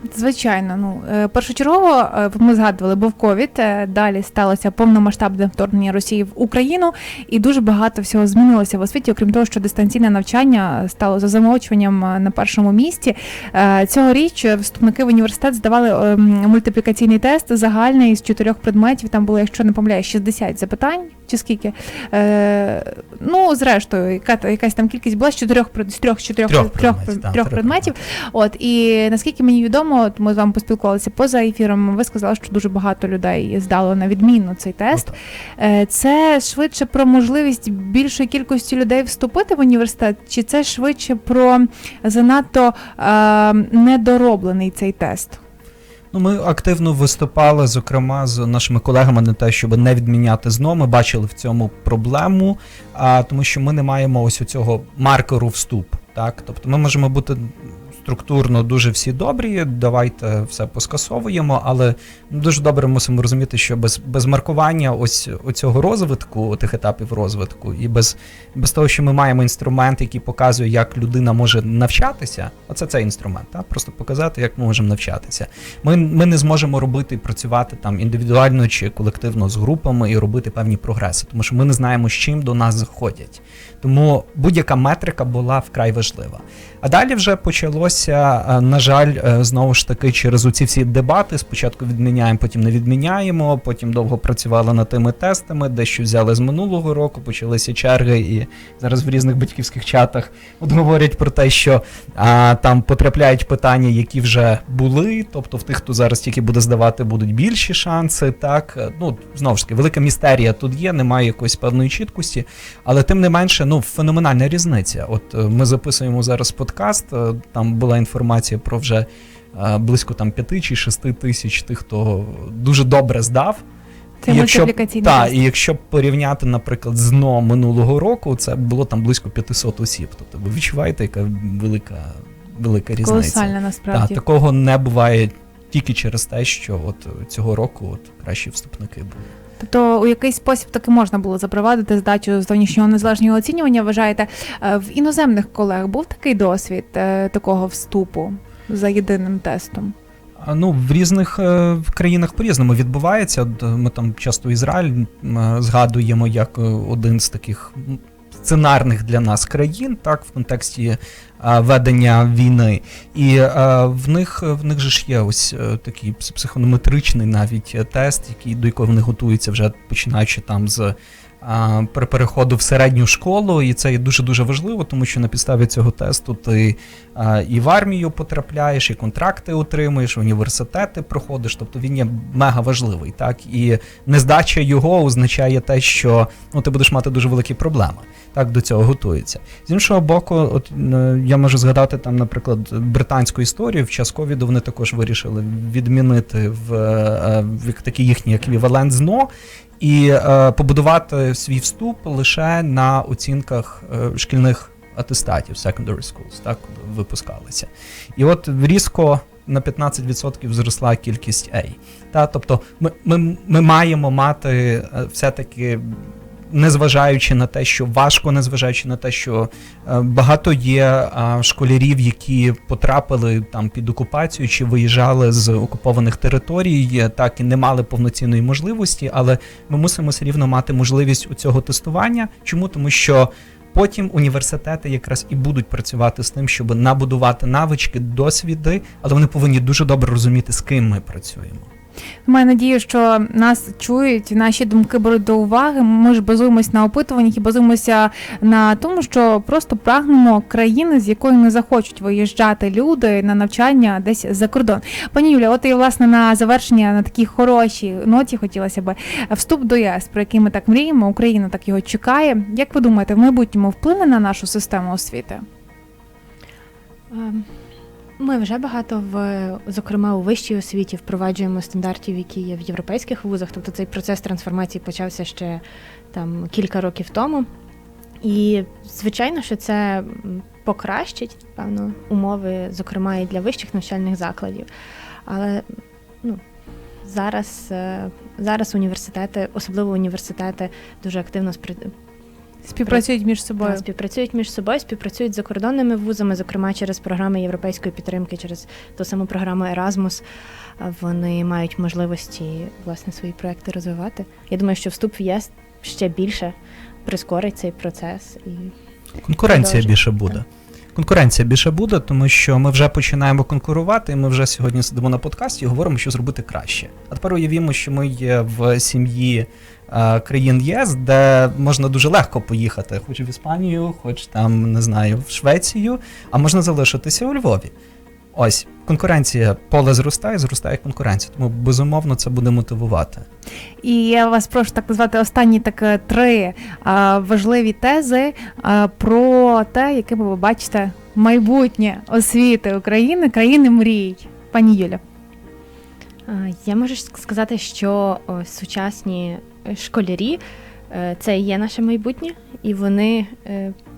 Звичайно, ну е, першочергово е, ми згадували, був ковід. е, Далі сталося повномасштабне вторгнення Росії в Україну, і дуже багато всього змінилося в освіті. Окрім того, що дистанційне навчання стало за замовчуванням на першому місці. Цьогоріч вступники в університет здавали е, мультиплікаційний тест загальний з чотирьох предметів. Там було, якщо не помиляю, 60 запитань. Чи скільки? Е, ну, зрештою, яка, якась там кількість була з чотирьох з трьох, чотирьох, Трьох трьох, предметів, трьох, трьох предметів. От і наскільки мені відомо, от ми з вами поспілкувалися поза ефіром. Ви сказали, що дуже багато людей здало на відмінно цей тест. Е, Це швидше про можливість більшої кількості людей вступити в університет, чи це швидше про занадто е, недороблений цей тест? Ну, ми активно виступали, зокрема, з нашими колегами на те, щоб не відміняти ЗНО. Ми бачили в цьому проблему, а, тому що ми не маємо ось цього маркеру вступ. Так? Тобто ми можемо бути структурно дуже всі добрі, давайте все поскасовуємо, але дуже добре мусимо розуміти, що без, без маркування ось цього розвитку, тих етапів розвитку, і без, без того, що ми маємо інструмент, який показує, як людина може навчатися, оце цей інструмент, так? просто показати, як ми можемо навчатися. Ми, ми не зможемо робити і працювати там індивідуально чи колективно з групами і робити певні прогреси, тому що ми не знаємо, з чим до нас заходять. Тому будь-яка метрика була вкрай важлива. А далі вже почалося довелося, е, на жаль, е, знову ж таки, через оці всі дебати. Спочатку відміняємо, потім не відміняємо. Потім довго працювали над тими тестами, дещо взяли з минулого року, почалися черги, і зараз в різних батьківських чатах от говорять про те, що а, там потрапляють питання, які вже були. Тобто в тих, хто зараз тільки буде здавати, будуть більші шанси. Так, Е, ну знову ж таки, велика містерія тут є, немає якоїсь певної чіткості. Але тим не менше, ну феноменальна різниця. От ми записуємо зараз подкаст. Там була інформація про вже е, близько там 5 чи 6 тисяч тих, хто дуже добре здав. Це І якщо, мультиплікаційний та, і якщо порівняти, наприклад, з НО минулого року, це було там близько 500 осіб. Тобто ви відчуваєте, яка велика, велика різниця. Колосальна Та, насправді. такого не буває тільки через те, що от цього року от кращі вступники були. Тобто у якийсь спосіб таки можна було запровадити здачу зовнішнього незалежного оцінювання. Вважаєте, Е, в іноземних колег був такий досвід е, такого вступу за єдиним тестом? Ну, в різних е, в країнах по-різному відбувається. Е, Ми там часто Ізраїль е, згадуємо як е, один з таких сценарних для нас країн, так, в контексті е, ведення війни. І е, в них в них же ж є ось е, такий психонометричний навіть е, тест, який до якого вони готуються вже починаючи там з. При переходу в середню школу, і це є дуже дуже важливо, тому що на підставі цього тесту ти і в армію потрапляєш, і контракти отримуєш, університети проходиш. Тобто він є мега важливий. Так і нездача його означає те, що ну ти будеш мати дуже великі проблеми. Так до цього готується. З іншого боку, от е, я можу згадати там, наприклад, британську історію. В час ковіду вони також вирішили відмінити в, е, в такий їхній еквівалент ЗНО. І е, побудувати свій вступ лише на оцінках е, шкільних атестатів secondary schools, так випускалися. І от різко на 15% зросла кількість A. Та, тобто ми, ми, ми маємо мати е, все-таки. Незважаючи на те, що важко, незважаючи на те, що е, багато є е, школярів, які потрапили там під окупацію чи виїжджали з окупованих територій, так і не мали повноцінної можливості, але ми мусимо все рівно мати можливість у цього тестування. Чому? Тому що потім університети якраз і будуть працювати з тим, щоб набудувати навички, досвіди, але вони повинні дуже добре розуміти, з ким ми працюємо. Маю надію, що нас чують, наші думки беруть до уваги. Ми ж базуємось на опитуваннях і базуємося на тому, що просто прагнемо країни, з якої не захочуть виїжджати люди на навчання десь за кордон. Пані Юля, от і власне на завершення на такій хорошій ноті хотілося би вступ до ЄС, про який ми так мріємо. Україна так його чекає. Як ви думаєте, в майбутньому вплине на нашу систему освіти? Ем, Ми вже багато в, зокрема, у вищій освіті впроваджуємо стандартів, які є в європейських вузах. Тобто цей процес трансформації почався ще там кілька років тому. І звичайно, що це покращить певно умови, зокрема і для вищих навчальних закладів. Але ну, зараз, е, зараз університети, особливо університети, дуже активно Співпрацюють між собою. та, співпрацюють між собою, співпрацюють з закордонними вузами, зокрема через програми європейської підтримки, через ту саму програму Erasmus. Вони мають можливості власне свої проекти розвивати. Я думаю, що вступ в ЄС ще більше прискорить цей процес і Конкуренція Продовжуй. більше буде. Конкуренція більше буде, тому що ми вже починаємо конкурувати, і ми вже сьогодні сидимо на подкасті і говоримо, що зробити краще. А тепер уявімо, що ми є в сім'ї е, країн ЄС, де можна дуже легко поїхати, хоч в Іспанію, хоч там не знаю, в Швецію, а можна залишитися у Львові. Ось конкуренція, поле зростає, зростає конкуренція. Тому безумовно це буде мотивувати. І я вас прошу так назвати останні так е, три а, важливі тези а, про те, якими ви бачите майбутнє освіти України, країни мрій. Пані Юля. Я можу сказати, що сучасні е, школярі е, це і є наше майбутнє, і вони е,